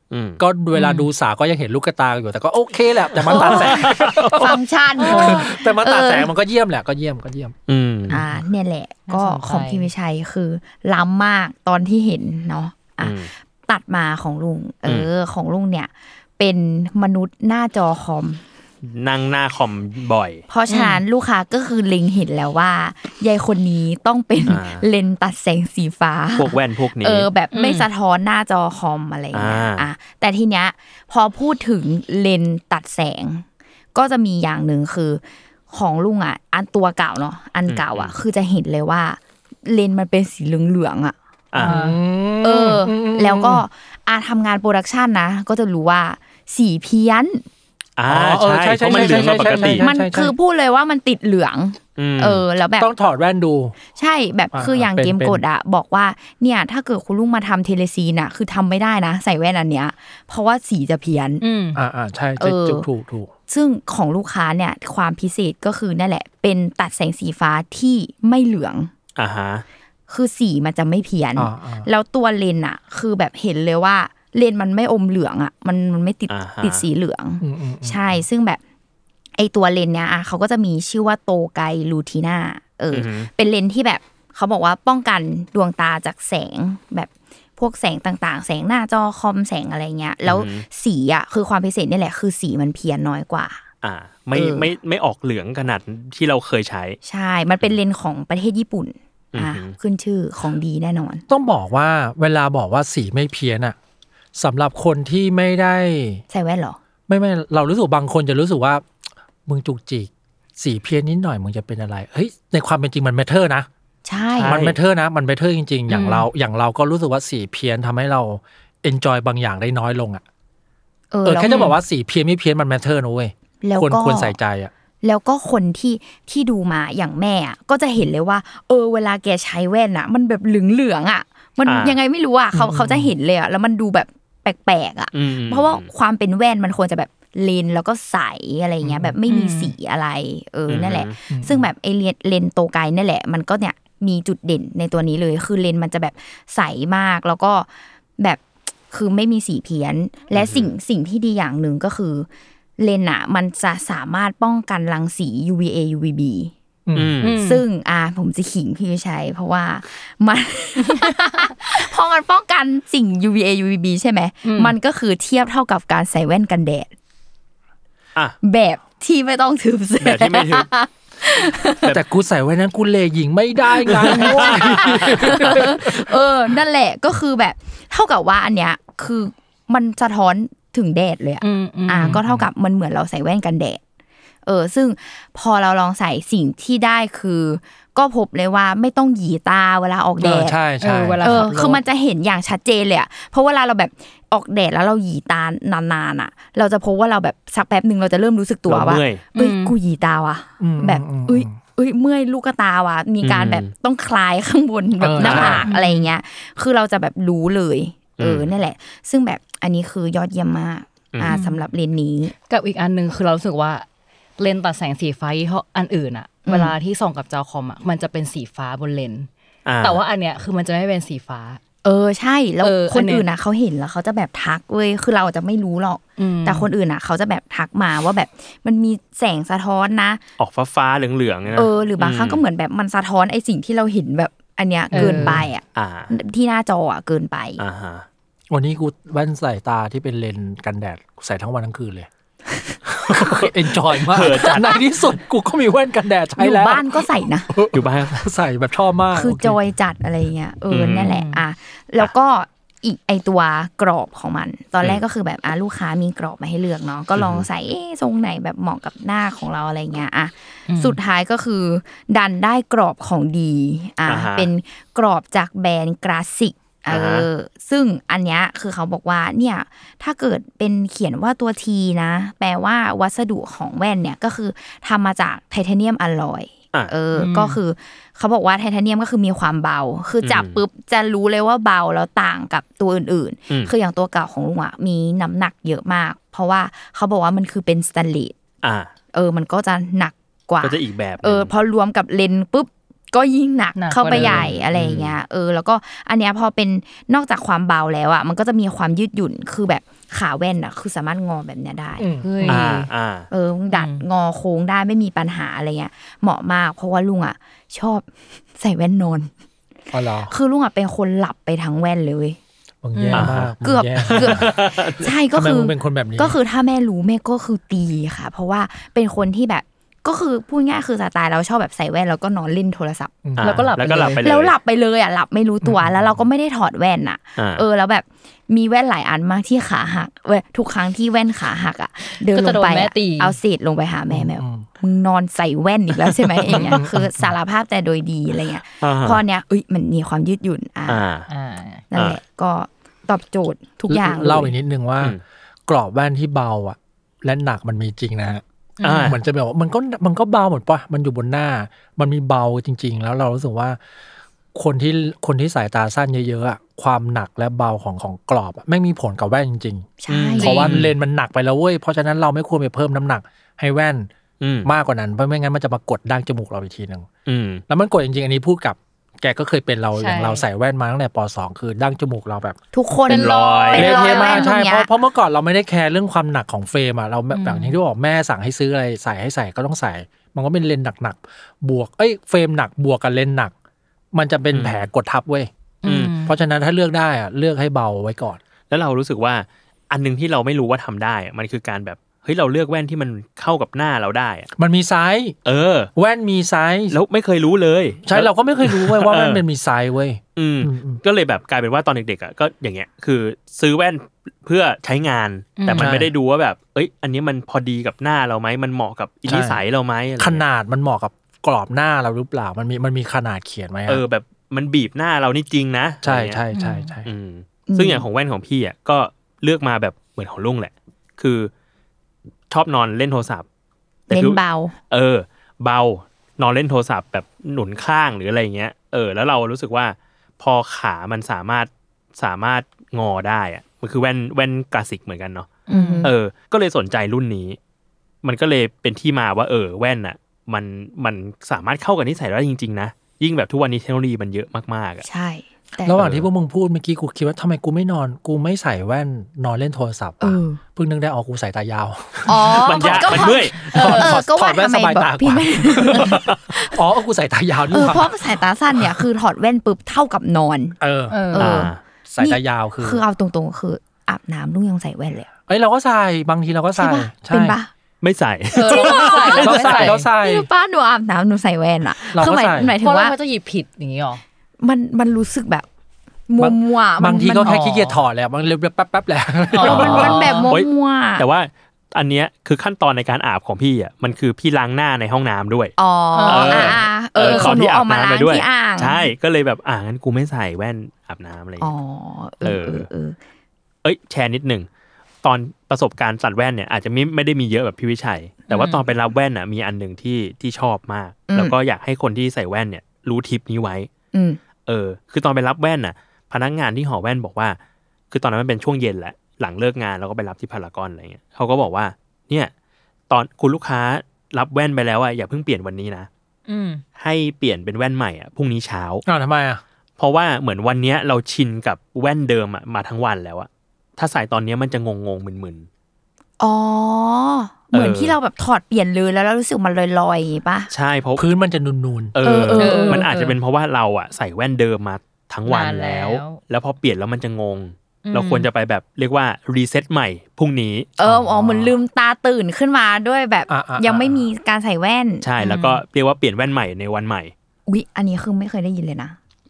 อืม ก็เวลาดูสาก็ยังเห็นลูกกระตาอยู่แต่ก็โอเคแหละแต่มันตัดแส ง ฟังก์ชัน แต่มันตัดแสง เออ มันก็เยี่ยมแหละก็เยี่ยมก็เยี่ยม อืม อ่าเนี่ยแหละ ก็ขน่าสนใจองพี่วิชัยคือล้ำมากตอนที่เห็นเนาะอ่ะ อืม ตัดมาของลุง เออ ม อของลุงเนี่ย เป็นมนุษย์หน้าจอคอม นั่งหน้าคอมบ่อย เพราะฉะนั้นลูกค้าก็คือเล็งเห็นแล้วว่ายายคนนี้ต้องเป็น อ่า เลนส์ตัดแสงสีฟ้า พวกแว่นพวกนี้ เออแบบไม่ อืม สะท้อนหน้าจอคอมอะไรอย่างเงี้ย อ่า อ่ะแต่ทีเนี้ยพอพูดถึงเลนส์ตัดแสง ก็จะมีอย่างหนึ่งคือ ของลุงอ่ะ อันตัวเก่าเนาะอันเก่าอ่ะ คือจะเห็นเลยว่า เลนส์มันเป็นสีเหลืองๆอ่ะ อ่า เอออแล้วก็อาทำงานโปรดักชันนะ ก็จะรู้ว่าสีเพี้ยน อ่า อ๋อเออ ใช่เพใช่ราะมันเหลืองกว่าปกติ ใช่ใช่ มันคือพูดเลยว่ามันติดเหลือง ม เออ แล้วแบบ ต้องถอดแว่นดู ใช่แบบ อ่า คืออย่าง เป็น เกม เป็น กดอะบอกว่าเนี่ยถ้าเกิดคุณลุงมาทำเทเลซีน่ะ คือทำไม่ได้นะ ใส่แว่นอันเนี้ย เพราะว่าสีจะเพี้ยน อืม อ่าอ่าใช่ เออ จะถูกถูก ซึ่งของลูกค้าเนี่ยความพิเศษก็คือนั่นแหละ เป็นตัดแสงสีฟ้าที่ไม่เหลือง อ่าฮะ คือสีมันจะไม่เพี้ยน อ่าอ่า แล้วตัวเลนอะคือแบบเห็นเลยว่าเลนมันไม่อมเหลืองอะมันมันไม่ติด อ่าฮะ ติดสีเหลือง อืมอืมอืม ใช่ ซึ่งแบบไอตัวเลนส์เนี้ยอ่ะเขาก็จะมีชื่อว่าโตไกลูทีนาเอออ อฮึ เป็นเลนส์ที่แบบเขาบอกว่าป้องกันดวงตาจากแสงแบบพวกแสงต่างๆ แสงหน้าจอคอมแสงอะไรเงี้ย แล้วสีอ่ะคือความพิเศษนี่แหละ คือสีมันเพี้ยนน้อยกว่า อ่า ไม่ เออ ไม่ไม่ออกเหลืองขนาดที่เราเคยใช้ ใช่ มันเป็นเลนส์ของประเทศญี่ปุ่นอ่ะ อือฮึ ขึ้นชื่อของดีแน่นอน ต้องบอกว่าเวลาบอกว่าสีไม่เพี้ยนอะสำหรับคนที่ไม่ได้ ใส่แว่นเหรอ ไม่ไม่เรารู้สึกบางคนจะรู้สึกว่า มึงจุกจิก สีเพี้ยนนิดหน่อยมึงจะเป็นอะไรเฮ้ยในความเป็นจริงมันแมทเทอร์นะ ใช่ ใช่ มัน m ม t เ e อร์นะ มัน m ม t เ e อร์จริง ๆ อย่าง อืม เราอย่างเราก็รู้สึกว่าสีเพี้ยนทำให้เราเอนจอยบางอย่างได้น้อยลงอ่ะเออ ล้ว แค่จะบอกว่าสีเพี้ยนไม่เพี้ยนมัน m ม t เ e อร์นะเว้ย แล้ว ควร ก็ ควรใส่ใจอ่ะ แล้วก็คนที่ที่ดูมาอย่างแม่อะก็จะเห็นเลยว่า เออ เวลาแกใช้แว่นอะมันแบบเหลืองๆอะมัน อ่ายั ยังไงไม่รู้อะเขาเขาจะเห็นเลยอะแล้วมันดูแบบแปลกๆอะ อืม เพราะว่าความเป็นแว่นมันควรจะแบบเลนส์แล้วก็ใสอะไรเงี้ย แบบไม่มี อืม สีอะไร เออนั่นแหละ อืม ซึ่งแบบไอเลนส์เลนส์โตไกลนั่นแหละ มันก็เนี่ยมีจุดเด่นในตัวนี้เลย คือเลนส์มันจะแบบใสมากแล้วก็แบบคือไม่มีสีเพี้ยน และสิ่งสิ่งที่ดีอย่างหนึ่งก็คือ เลนส์อะมันจะสามารถป้องกันรังสี UVA UVB อืม อืม ซึ่งอ่าผมจะขิงพี่วิชัยเพราะว่ามัน พอมันป้องกันสิ่ง UVA UVB ใช่ไหม อืม มันก็คือเทียบเท่ากับการใส่แว่นกันแดด อ่ะ แบบที่ไม่ต้องถือเสื้ แบบที่ไม่ถึง แต่กูใส่ไว้นั้นกูเลหญิงไม่ได้ไงเว้ย เออ นั่นแหละก็คือแบบเท่ากับว่าอันเนี้ยคือมันสะท้อนถึงแดดเลยอะ อืมอืม อ่าก็เท่ากับมันเหมือนเราใส่แว่นกันแดด เออ ซึ่งพอเราลองใส่สิ่งที่ได้คือ ก็พบเลยว่าไม่ต้องหยีตาเวลาออก แด เออ ด ใช่ใช่ เออเวลา เออ ขับรถ คือมันจะเห็นอย่างชัดเจนเลยอะเพราะเวลาเราแบบออกแดดแล้วเราหยีตานานๆอ่ะ เราจะพบว่าเราแบบสักแป๊บหนึ่งเราจะเริ่มรู้สึกตัว เรา ว่า เมื่อย เอ้ยกูหยีตาว่ะ อืม แบบ มม เอ้ยเอ้ยเมื่อยลูกตาว่ะมีการ อืม แบบต้องคลายข้างบนแบบ เออ หน้าผาก ใช่ อะไรอย่างเงี้ย คือเราจะแบบรู้เลย เอออ ม นั่นแหละ ซึ่งแบบอันนี้คือยอดเยี่ยมมาก อืม อ่าสำหรับเลนส์นี้ กับอีกอันหนึ่งคือเรารู้สึกว่าเลนส์ตัดแสงสีฟ้ายี่ห้ออันอื่นอะ อืม เวลาที่ส่องกับจอคอมอะมันจะเป็นสีฟ้าบนเลนส์ อ่า แต่ว่าอันเนี้ยคือมันจะไม่เป็นสีฟ้า เออใช่แล้ว เออ คน อันเนี้ย อื่นนะเขาเห็นแล้วเขาจะแบบทักเว้ยคือเราจะไม่รู้หรอก อืม แต่คนอื่นนะเขาจะแบบทักมาว่าแบบมันมีแสงสะท้อนนะ ออกฟ้าฟ้าๆเหลืองๆเนี่ยนะ เออ หรือบางครั้งก็เหมือนแบบมันสะท้อนไอสิ่งที่เราเห็นแบบอันเนี้ยเกินไปอ่ะ อ่า ที่หน้าจออ่ะเกินไป อ่าฮะ วันนี้กูแว่นใส่ตาที่เป็นเลนส์กันแดดกูใส่ทั้งวันทั้งคืนเลย เอนจอยมาก เผลอจัด ในที่สุดกูก็มีแว่นกันแดดใช้ อยู่ แล้ว บ้านก็ใส่นะ อยู่บ้าน ใส่แบบชอบมาก คือ โเ จอยจัดอะไรเงี้ยเอออ ม นั่นแหละอ่ะแล้วก็ อีกไอตัวกรอบของมัน ตอนแรกก็คือแบบอ่ะลูกค้ามีกรอบมาให้เลือกเนาะก็ลองใส่เอ๊ะทรงไหนแบบเหมาะกับหน้าของเราอะไรเงี้ยอ่ะสุดท้ายก็คือ ดันได้กรอบของดีอ่ะ อ่าฮะ เป็นกรอบจากแบรนด์กราสิกเอ อ่าฮะ อซึ่งอันเนี้ยคือเขาบอกว่าเนี่ยถ้าเกิดเป็นเขียนว่าตัวทีนะ แปลว่าวัสดุของแว่นเนี่ยก็คือทำมาจากไทเทเนียมอลลอย อ่ะ เอออก็คือเขาบอกว่าไทเทเนียมก็คือมีความเบา คือจับ อืม ปุ๊บจะรู้เลยว่าเบาแล้วต่างกับตัวอื่น อืม ๆ คืออย่างตัวเก่าของลุงอะมีน้ำหนักเยอะมาก เพราะว่าเขาบอกว่ามันคือเป็นสแตนเลส อ่ะ เออ มันก็จะหนักกว่า ก็จะอีกแบบหนึ่ง เออพอรวมกับเลนส์ปุ๊บก็ยิ่งหนัก หนัก เข้าไป กว่าเดิม ใหญ่อะไรอย่างเงี้ยเออแล้วก็อันเนี้ยพอเป็นนอกจากความเบาแล้วอ่ะมันก็จะมีความยืดหยุ่นคือแบบขาแว่นอ่ะคือสามารถงอแบบเนี้ยได้ เฮ้ย อ่าอ่า เออดัด อืม งอโค้งได้ไม่มีปัญหาอะไรเงี้ยเหมาะมาก เพราะว่าลุงอ่ะ ชอบ ใส่แว่นนอน อ๋อเหรอ คือลุงอ่ะเป็นคนหลับไปทั้งแว่นเลย มึงแย่มากมึง เกือบ แย่ เกือบ ใช่ก็ ทำไม คือ มึงเป็นคนแบบนี้ ก็คือถ้าแม่รู้แม่ก็คือตีค่ะ เพราะว่าเป็นคนที่แบบก็คือพูดง่ายคือสไตล์เราชอบแบบใส่แว่นแล้วก็นอนเล่นโทรศัพท์ อืม แล้วก็หลับ แล้วก็หลับไป ไป เล เลย ย แล้วหลับไปเลยอ่ะหลับไม่รู้ตัวแล้วเราก็ไม่ได้ถอดแว่นอ่ะ อ่า เออแล้วแบบมีแว่นหลายอันมากที่ขาหักเว้ยทุกครั้งที่แว่นขาหักอ่ะ เดินลก็จะ ง โดน ไป แม่ อะ ตี เอาเศษลงไปหาแม่แม่มึงนอนใส่แว่นอีกแล้วใช่ไหมอย่างเงี้ยคือสารภาพแต่โดยดีอะไรเงี้ย อ่าฮะ พอเนี้ยเอ้ยมันมีความยืดหยุ่นอ่ะ อ่า อ่า นั่นแหละก็ตอบโจทย์ทุกอย่าง เล่า เล อี ย กนิดนึงว่า อืม กรอบแว่นที่เบาอ่ะ และหนักมันมีจริงนะฮะ อ่า เหมือนจะแบบว่ามันก็มันก็เบาเหมือนปะมันอยู่บนหน้า มันมีเบาจริง ๆ แล้วเรารู้สึกว่า คนที่คนที่สายตาสั้นเยอะๆอะความหนักและเบาของของกรอบอะไม่มีผลกับแว่นจริง ใช่ ๆ เพราะว่าเลนส์มันหนักไปแล้วเว้ยเพราะฉะนั้นเราไม่ควรไปเพิ่มน้ำหนักให้แว่น อืม มากกว่านั้นเพราะไม่งั้นมันจะมากดดั้งจมูกเราอีกทีหนึ่ง อืม แล้วมันกดจริงๆอันนี้พูดกับแกก็เคยเป็นเรา ใช่ อย่างเราใส่แว่นมาตั้งแต่ปสองคือดั้งจมูกเราแบบ ทุกคน เป็นรอย เป็น เละ รอย เทะ แว่ มาก นตร ใช่ ง เพ เนี้ย ราะเพราะเมื่อก่อนเราไม่ได้แคร์เรื่องความหนักของเฟรมอะเราแบบแบบอย่างที่บอกแม่สั่งให้ซื้ออะไรใส่ให้ใส่ก็ต้องใส่ มันก็เป็นเลนส์หนักๆบวกเอ้ยเฟรมหนักบวกกับเลนส์หนัก มันจะเป็น อืม แผลกดทับเว้ย อืม เพราะฉะนั้นถ้าเลือกได้อะเลือกให้เบาไว้ก่อน แล้วเรารู้สึกว่าอันหนึงที่เราไม่รู้ว่าทำได้อะมันคือการแบบเฮ้ยเราเลือกแว่นที่มันเข้ากับหน้าเราได้อะ มันมีไซส์ เออ แว่นมีไซส์ แล้วไม่เคยรู้เลย ใช่เราก็ไม่เคยรู้เว้ยว่า เออ แว่นมันมีไซส์เว้ย อืม อืมอืม ก็เลยแบบกลายเป็นว่าตอนเด็กๆอ่ะก็อย่างเงี้ยคือซื้อแว่นเพื่อใช้งาน อืม แต่มัน ใช่ ไม่ได้ดูว่าแบบ เอ้ย อันนี้มันพอดีกับหน้าเราไหมมันเหมาะกับอิ ใช่ นิสัยเราไหมอะไรเงี้ย ขนาดมันเหมาะกับกรอบหน้าเราหรือเปล่ามันมีมันมีขนาดเขียนไว้อะ เออแบบมันบีบหน้าเรานี่จริงนะ ใช่ อะไรเงี้ย ใช่ใช่ใช่ อืม อืม ซึ่งอย่างของแว่นของพี่อ่ะก็เลือกมาแบบเหมือนของลุงแหละ คือชอบนอนเล่นโทรศัพท์แต่ เน้ คื น อ เบา เออ เบานอนเล่นโทรศัพท์แบบหนุนข้างหรืออะไรอย่างเงี้ยเออแล้วเรารู้สึกว่า พอขามันสามารถสามารถงอได้อ่ะมันคือแว่นแว่นกลาสสิกเหมือนกันเนาะ อืม เออ ก็เลยสนใจรุ่นนี้ มันก็เลยเป็นที่มาว่า เออ แว่นอ่ะ มันมันสามารถเข้ากับนิสัยเราได้จริงๆนะยิ่งแบบทุกวันนี้เทคโนโลยีมันเยอะมากๆอ่ะ ใช่แต่ ระหว่างที่พวกมึงพูดเมื่อกี้กูคิดว่าทำไมกูไม่นอนกูไม่ใส่แว่นนอนเล่นโทรศัพท์ เอ อะ อ เพิ่งนึกได้ออกกูสายตายาว อ๋อ มันยาก ก็ มัน พอ เมื่อย เออเออก็ว่า ถอดแว่น ทำไม สบาย บอ ตาก กว่า พี่ไม่ อ๋อกูสายตายาวด้ เอ วย อ ว่ะ เพราะสายตาสั้นเนี่ยคือถอดแว่นปุ๊บเท่ากับนอน เออ เออ เออ สายตายาวคือ คือเอาตรงๆ คืออาบน้ำลุงยังใส่แว่นเลยอะ เอ้ยเราก็ใส่บางทีเราก็ ใช่ปะใส่เป็นปะ ไม่ใส่ เออเราเราใส่ใส่เราใส่ เราใส่ ไม่รู้ป้าหนูอาบน้ำหนูใส่แว่นอะ เราก็ คือหมาย ใส่ หมายถึ เพราะ ง ว่า ว่า เขาจะหยิบผิดอย่างนี้หรอ มันมันรู้สึกแบบมัวมัวๆ บางทีก็ มัน แค่ขี้เกียจถอดแหละบางเล็บแป๊บแป๊บๆแหละ อ๋อ มันมันแบบมัวมัวๆ แต่ว่าอันเนี้ยคือขั้นตอนในการอาบของพี่อ่ะมันคือพี่ล้างหน้าในห้องน้ำด้วย อ๋ออ่าเออ เออ ของหนูออกมาล้าง ไปด้วย ที่อ่าง ใช่ก็เลยแบบอ่างั้นกูไม่ใส่แว่นอาบน้ำอะไรอย่าง อ๋อ เงี้ย เออเออเออ เอ้ยแชร์นิดหนึ่งตอนประสบการณ์สัตว์แว่นเนี่ยอาจจะไม่ไม่ได้มีเยอะแบบพี่วิชัย แต่ว่าตอนไปรับแว่นอ่ะมีอันหนึ่งที่ที่ชอบมาก อืม แล้วก็อยากให้คนที่ใส่แว่นเนี่ยรู้ทิปนี้ไว้ อืม เออ คือตอนไปรับแว่นน่ะ พนักงานที่หอแว่นบอกว่า คือตอนนั้นมันเป็นช่วงเย็นแหละ หลังเลิกงานแล้วก็ไปรับที่พารากอนอะไรเงี้ยเขาก็บอกว่า เนี่ย ตอนคุณลูกค้ารับแว่นไปแล้วอะอย่าเพิ่งเปลี่ยนวันนี้นะ อืม ให้เปลี่ยนเป็นแว่นใหม่อะพรุ่งนี้เช้า อ้าวทำไมอ่ะ เพราะว่าเหมือนวันเนี้ยเราชินกับแว่นเดิมอะมาทั้งวันแล้วอะถ้าใส่ตอนเนี้ยมันจะงงงๆมึน อ๋อ เหมือน เออ ที่เราแบบถอดเปลี่ยนเลยแล้วเรารู้สึกมันลอยๆอย่างงี้ปะ ๆ ใช่เพราะ พื้นมันจะนูน เอ เอ อ อเออเออ มันอาจจะเป็นเพราะว่าเราอะใส่แว่นเดิมมาทั้งวัน นานแล้ แล้ว ว แล้วพอเปลี่ยนแล้วมันจะงง เราควรจะไปแบบเรียกว่ารีเซ็ตใหม่พรุ่งนี้ เอออ๋อเหมือนลืมตาตื่นขึ้นมาด้วยแบบ ๆอ่ะอ่ะ ยังไม่มีการใส่แว่น ใช่แล้วก็เรียกว่าเปลี่ยนแว่นใหม่ในวันใหม่ อุ๊ย อันนี้คือไม่เคยได้ยินเลยนะ เ